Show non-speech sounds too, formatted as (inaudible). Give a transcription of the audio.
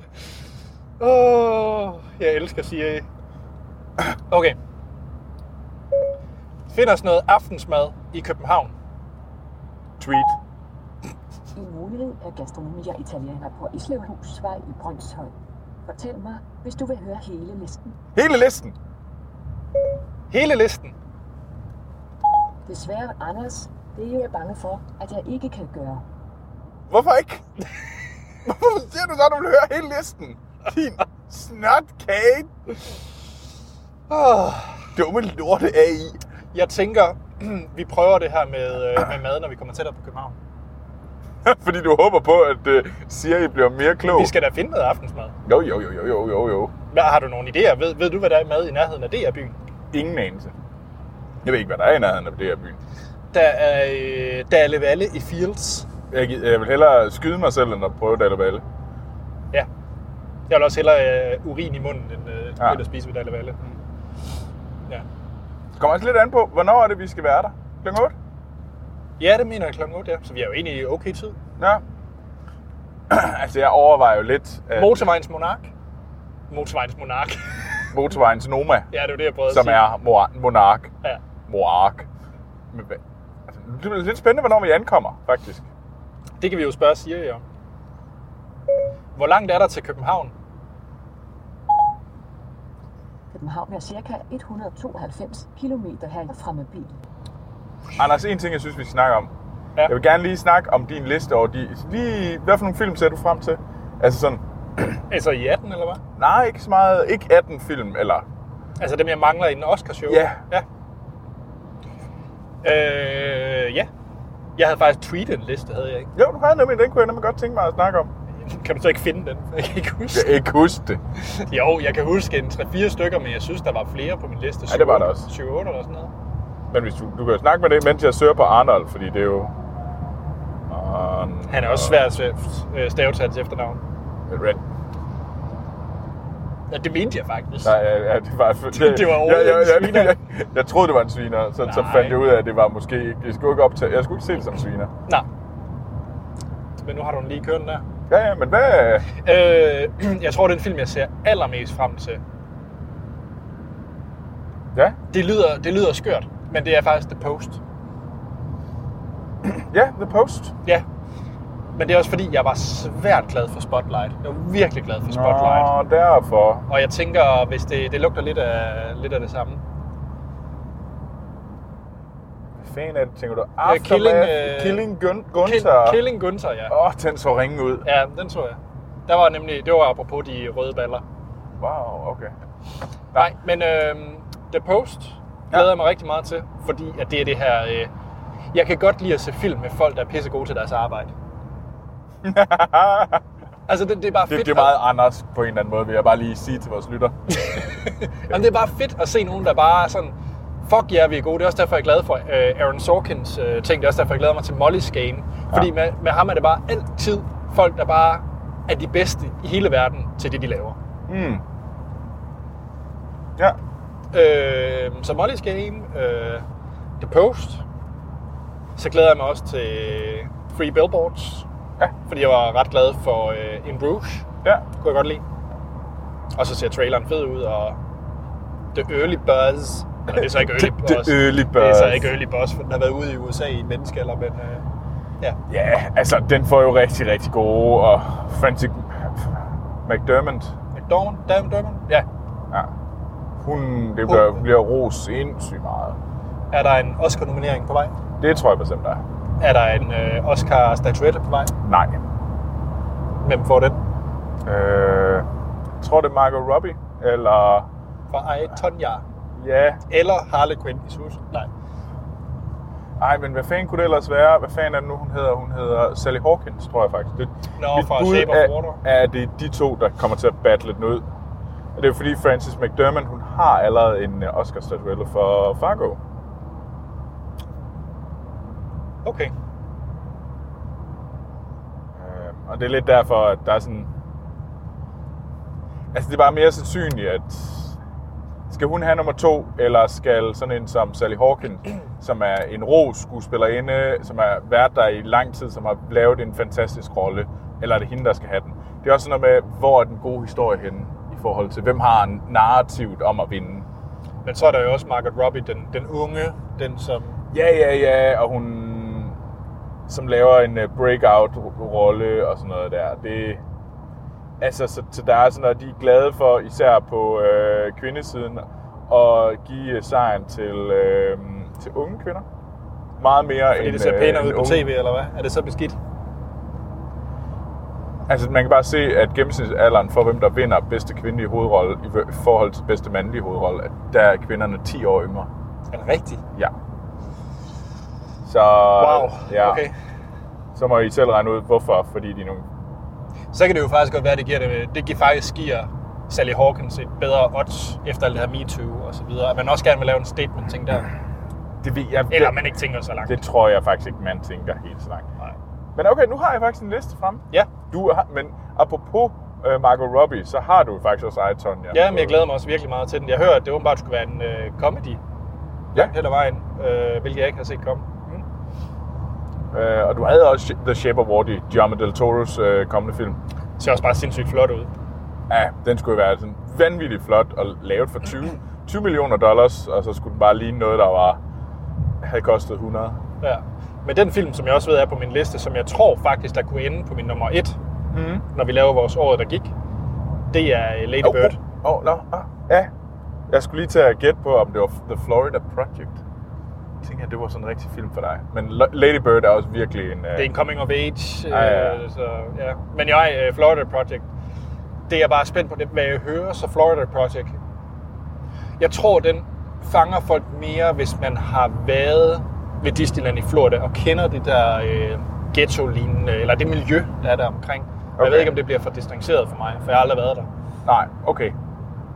(laughs) Åh, oh, jeg elsker CIA. Okay. Find os noget aftensmad i København. Tweet. I mulighed er Gastronomia Italiana på Islevhusvej i Brøndshøj. Fortæl mig, hvis du vil høre hele listen. Hele listen. Hele listen. Desværre, Anders, det er jeg bange for, at jeg ikke kan gøre. Hvorfor ikke? (laughs) Hvorfor siger du så, at du vil høre hele listen? Din snot kage. Oh, Dumme lorte AI. jeg tænker, (clears throat) vi prøver det her med, øh, med mad, når vi kommer tættere på København. (laughs) Fordi du håber på, at uh, Siri bliver mere klog. Vi skal da finde noget aftensmad. Jo, jo, jo, jo, jo, jo, jo. Hvad, har du nogle idéer? Ved, ved du, hvad der er i mad i nærheden af DR-byen? Ingen anelse. Jeg ved ikke, hvad der er i nærheden af det her byen. Der er, øh, der er levalle i Fields. Jeg, gi- jeg vil hellere skyde mig selv, end at prøve Dalle Balle. Ja. Jeg vil også hellere øh, urin i munden, end øh, Ja. ja. at spise ved Dalle Valle. Ja. Det kommer også lidt an på, hvornår er det, vi skal være der? Klokken 8? ja, det mener jeg klokken 8, ja. Så vi er jo egentlig i okay tid. Ja. (clears throat) altså, jeg overvejer jo lidt at Motorvejens monark. Motorvejens monark. (laughs) motorvejens Noma, ja, det er jo det, jeg prøvede som at sige. er mor- monark. Ja. Monark. Men hvad- altså, Det bliver lidt spændende, hvornår vi ankommer, faktisk. Det kan vi jo spørge Siri om. Hvor langt er der til København? København er ca. 192 km herfra med bil. Anders, en ting, jeg synes, vi snakker om. Ja. Jeg vil gerne lige snakke om din liste over de... Lige, hvad for nogle film ser du frem til? Altså sådan, Altså i 18, eller hvad? nej, ikke så meget. Ikke 18 film, eller... Altså dem, jeg mangler i den Oscars-show? Ja. ja. Øh, ja. Jeg havde faktisk tweetet en liste, havde jeg ikke. Jo, du har nemlig, den kunne jeg nemlig godt tænke mig at snakke om. Kan du så ikke finde den? Jeg kan ikke huske. (laughs) Jeg kan ikke huske det. Jo, jeg kan huske en 3-4 stykker, men jeg synes, der var flere på min liste. Ja, det var der også. 7-8 eller sådan noget. Men hvis du, du kan jo snakke med det, mens jeg søger på Arnold, fordi det er jo... Arnold. Han er også svær at svæ- øh, stave til hans efternavn. Red. Ja, det mente jeg faktisk. Nej, ja, ja, det var... Det, (laughs) det var jeg, jeg, overhovedet en jeg, sviner. jeg, (laughs) jeg, troede, det var en sviner, så, så Nej. fandt jeg ud af, at det var måske... ikke- Jeg skulle ikke, optage, jeg skulle ikke se det som sviner. Nej. Men nu har du den lige kørt der. Ja, ja, men hvad... Øh, (clears throat) jeg tror, det er en film, jeg ser allermest frem til. Ja, Det lyder, det lyder skørt, men det er faktisk The Post. ja, The Post. Ja. Men det er også fordi, jeg var svært glad for Spotlight. Jeg var virkelig glad for Spotlight. Nå, derfor. Og jeg tænker, hvis det, det lugter lidt af, lidt af det samme. Hvad fanden er det, tænker du? Aftermath, Killing, Killing, øh, Killing Gun- Gunther. Kill, Åh, Killing Gunther, ja. oh, den så ringe ud. Ja, den så jeg. Der var nemlig, det var apropos de røde baller. Wow, okay. Nej, men øh, The Post glæder jeg mig rigtig meget til, fordi at det er det her... Øh, jeg kan godt lide at se film med folk, der er pisse gode til deres arbejde. (laughs) altså, det, det er bare Det, fedt. det er meget Anders på en eller anden måde, vil jeg bare lige sige til vores lytter. at, (laughs) jamen, det er bare fedt at se nogen, der bare er sådan... Fuck ja, vi er gode. Det er også derfor, jeg er glad for øh, Aaron Sorkins øh, ting. Det er også derfor, jeg glæder mig til Molly's Game. Fordi Ja. med, med ham er det bare altid folk, der bare er de bedste i hele verden til det, de laver. Mm. Ja, Øh, så Molly's Game, øh, The Post. Så glæder jeg mig også til Free Billboards. Ja. Fordi jeg var ret glad for øh, In Bruges. ja. Kunne jeg godt lide. Og så ser traileren fed ud, og The Early Buzz. Eller det er så ikke Early (laughs) The- the Buzz. early Det er så buzz. ikke Early Buzz, for den har været ude i USA i en menneskealder, men... Øh, ja. Ja, altså, den får jo rigtig, rigtig gode, og Francis McDermott, McDormand, Damn Dermond. Ja. ja. Hun, det bliver, bliver ros sindssygt meget. Er der en Oscar-nominering på vej? Det tror jeg bestemt, der er. Er der en øh, Oscar-statuette på vej? Nej. Hvem får den? Øh, jeg tror, det er Margot Robbie, eller... Fra I, Tonja. Ja, Eller Harley Quinn i sus. Nej. Ej, men hvad fanden kunne det ellers være? Hvad fanden er det nu, hun hedder? Hun hedder Sally Hawkins, tror jeg faktisk. Det, Nå, mit fra bud Shape of er- Water. Er det de to, der kommer til at battle den ud? Og det er jo fordi Frances McDermott, hun har allerede en øh, Oscar-statuelle for Fargo. Okay. Øhm, Og det er lidt derfor, at der er sådan... Altså, det er bare mere sandsynligt, at Skal hun have nummer to, eller skal sådan en som Sally Hawkins, som er en ro skuespillerinde, som har været der i lang tid, som har lavet en fantastisk rolle, eller er det hende, der skal have den? Det er også sådan noget med, hvor er den gode historie henne i forhold til, hvem har en narrativt om at vinde? Men så er der jo også Margaret Robbie, den, den unge, den som... Ja, ja, ja, og hun som laver en øh, breakout-rolle og sådan noget der. Det, altså, så, så der er sådan noget, de er glade for, især på øh, kvindesiden, at give øh, sejren til, øh, til unge kvinder. Meget mere Fordi end det ser øh, pænere ud end på unge. tv, eller hvad? Er det så beskidt? Altså, man kan bare se, at gennemsnitsalderen for, hvem der vinder bedste kvindelige hovedrolle i v- forhold til bedste mandlige hovedrolle, at der er kvinderne 10 år yngre. Er det rigtigt? Ja. Så, Wow, ja, okay. så må I selv regne ud, hvorfor. Fordi de er nogle Så kan det jo faktisk godt være, at det giver, det, det giver faktisk giver Sally Hawkins et bedre odds efter alt det her MeToo og så videre. At man også gerne vil lave en statement, ting der. det, ved jeg, Eller det- man ikke tænker så langt. Det tror jeg faktisk ikke, man tænker helt så langt. Nej. Men okay, nu har jeg faktisk en liste frem. Ja. Du har, men apropos øh, Margot Robbie, så har du faktisk også eget Tonya. Ja, men jeg glæder mig også virkelig meget til den. Jeg hører, at det åbenbart skulle være en øh, comedy Ja, hen ad vejen, øh, hvilket jeg ikke har set komme. Mm. øh, og du havde også The Shape of Water, Guillermo del Toro's øh, kommende film. Ser også bare sindssygt flot ud. Ja, den skulle jo være sådan vanvittigt flot og lavet for 20, 20 millioner dollars, og så skulle den bare ligne noget, der var, havde kostet 100. Ja. Men den film, som jeg også ved er på min liste, som jeg tror faktisk, der kunne ende på min nummer et, Mm. når vi laver vores år, der gik, det er øh, Lady Bird. Åh, oh, no, ah, ja. Jeg skulle lige til at gætte på, om det var The Florida Project. Jeg tænker, at det var sådan en rigtig film for dig. Men Lo- Lady Bird er også virkelig en... Uh... Det er en coming of age. Ja, ja, ja. Øh, så, ja. Men jeg, øh, Florida Project, det er jeg bare spændt på, det, hvad jeg hører, så Florida Project. Jeg tror, den fanger folk mere, hvis man har været ved Disneyland i Florida og kender det der øh, ghetto-lignende, eller det miljø, der er der omkring. Okay. Jeg Okay. ved ikke, om det bliver for distanceret for mig, for jeg har aldrig været der. Nej, okay.